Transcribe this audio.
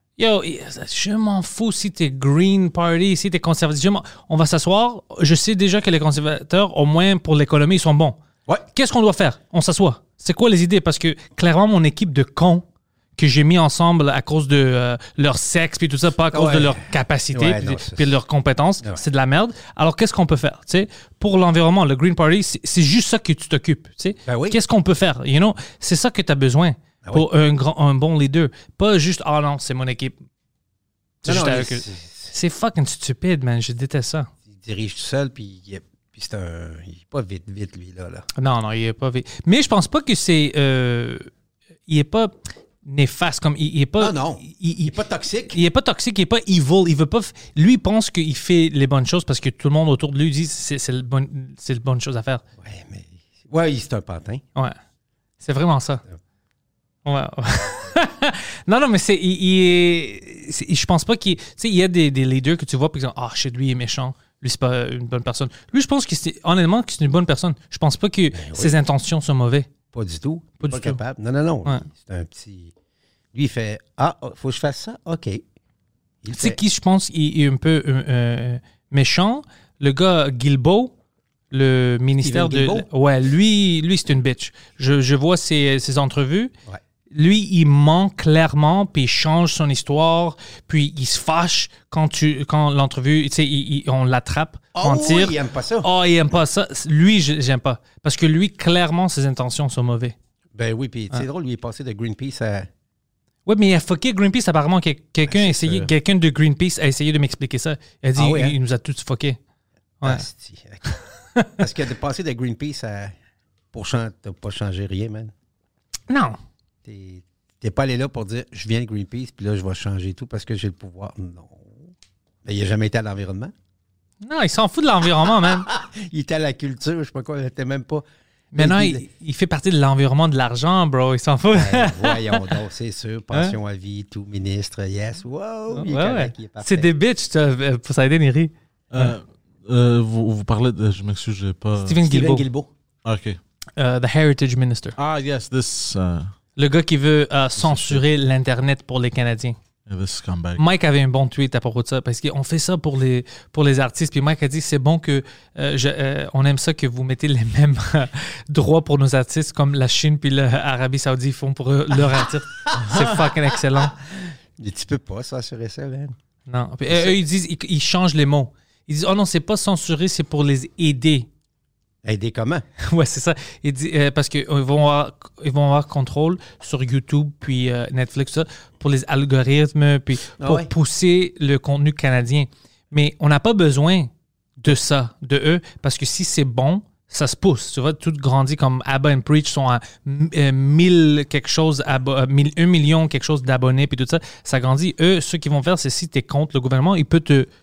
yo, je m'en fous si tu es Green Party, si tu es conservateur. je m'en- On va s'asseoir. Je sais déjà que les conservateurs, au moins pour l'économie, ils sont bons. Ouais. Qu'est-ce qu'on doit faire? On s'assoit. C'est quoi les idées? Parce que clairement, mon équipe de cons que j'ai mis ensemble à cause de euh, leur sexe puis tout ça, pas à cause Ouais. de leur capacité Ouais, puis, non, c'est- puis de leurs compétences, Ouais. c'est de la merde. Alors qu'est-ce qu'on peut faire? tu sais? Pour l'environnement, le Green Party, c'est c'est juste ça que tu t'occupes. tu sais? Ben oui. Qu'est-ce qu'on peut faire? You know? C'est ça que tu as besoin Ben pour un, grand, un bon leader. Pas juste, ah non, c'est mon équipe. C'est Non, juste non, avec il- eux. c'est- C'est fucking stupide, man. Je déteste ça. il dirige tout seul, puis, il est- puis c'est un. Il est pas vite, vite, lui, là. là. Non, non, il est pas. vé- Mais je pense pas que c'est. euh, il est pas néfaste. Comme, il, il est pas. Non, non. Il, Il il- est pas toxique. il est pas toxique, il est pas evil. Il veut pas. f- Lui il pense qu'il fait les bonnes choses parce que tout le monde autour de lui dit c'est c'est le bon, c'est la bonne chose à faire. Ouais, mais. Ouais, il- c'est un pantin. Ouais. C'est vraiment ça. Ouais. non, non, mais c'est. Il, il est- c'est- je pense pas qu'il. Tu sais, il y a des, des leaders que tu vois, puis ils disent Ah, chez lui, il est méchant. Lui, c'est pas une bonne personne. Lui, je pense que c'est. Honnêtement, que c'est une bonne personne. Je pense pas que Ben ses intentions sont mauvaises. Pas du tout. Pas du tout. capable. Non, non, non. Ouais. C'est un petit. Lui, il fait Ah, oh, faut que je fasse ça? OK. Il Tu sais fait- qui, je pense, il est un peu euh, euh, méchant? Le gars Guilbeault, le ministère de... Guilbeault? Ouais, lui, lui c'est une bitch. Je, je vois ses, ses entrevues. Ouais. Lui, il ment clairement, puis il change son histoire, puis il se fâche quand, tu, quand l'entrevue, tu sais, il- il- on l'attrape, Oh, on tire. Ah, il aime pas ça. Oh, il aime pas ça. Lui, je- j'aime pas. Parce que lui, clairement, ses intentions sont mauvaises. Ben oui, puis c'est drôle, lui, il est passé de Greenpeace à. Oui, mais il a fucké Greenpeace. Apparemment, que- quelqu'un a essayé, quelqu'un de Greenpeace a essayé de m'expliquer ça. Il a dit, Ah oui, il, hein? il nous a tous fucké. Ouais. Asti, ok. Parce que de passer de Greenpeace à. Pour chan- t'as pas changé rien, man. Non. T'es t'es pas allé là pour dire je viens de Greenpeace, puis là, je vais changer tout parce que j'ai le pouvoir. Non. Ben, il n'a jamais été à l'environnement. Non, il s'en fout de l'environnement, man. Il était à la culture, je sais pas quoi, il était même pas. Maintenant, il- il, il fait partie de l'environnement de l'argent, bro. Il s'en fout. Ben, voyons donc, c'est sûr. Pension à vie, tout, ministre, yes. Wow, il est Hein? Ouais, ouais. correct, il est parfait. C'est des bitches, ça, euh, Poseidon, il rit. Euh, euh, vous, vous parlez de. Je m'excuse, j'ai pas. Steven Steven Guilbeault, Guilbeault. Ah, ok. euh, The Heritage Minister. Ah, yes, this. Uh, Le gars qui veut euh, censurer l'Internet pour les Canadiens. this comeback. Mike avait un bon tweet à propos de ça parce qu'on fait ça pour les, pour les artistes. Puis Mike a dit c'est bon que euh, je- euh, on aime ça que vous mettez les mêmes euh, droits pour nos artistes comme la Chine puis l'Arabie Saoudite font pour eux, leurs artistes. c'est fucking excellent. Mais Tu peux pas censurer ça, man. Non. Puis, euh, eux, ils disent ils, ils changent les mots. Ils disent oh non c'est pas censuré c'est pour les aider. Aider comment? ouais c'est ça. Il dit, euh, parce qu'ils vont avoir, ils vont avoir contrôle sur YouTube puis euh, Netflix tout ça pour les algorithmes puis Ah pour ouais? pousser le contenu canadien. Mais on n'a pas besoin de ça, de eux, parce que si c'est bon, ça se pousse. Tu vois, tout grandit comme Abba and Preach sont à m- euh, 1000 quelque chose, abo- euh, 1000 1 million quelque chose d'abonnés puis tout ça. Ça grandit. Eux, ce qu'ils vont faire, c'est si tu es contre le gouvernement, il peut Ben te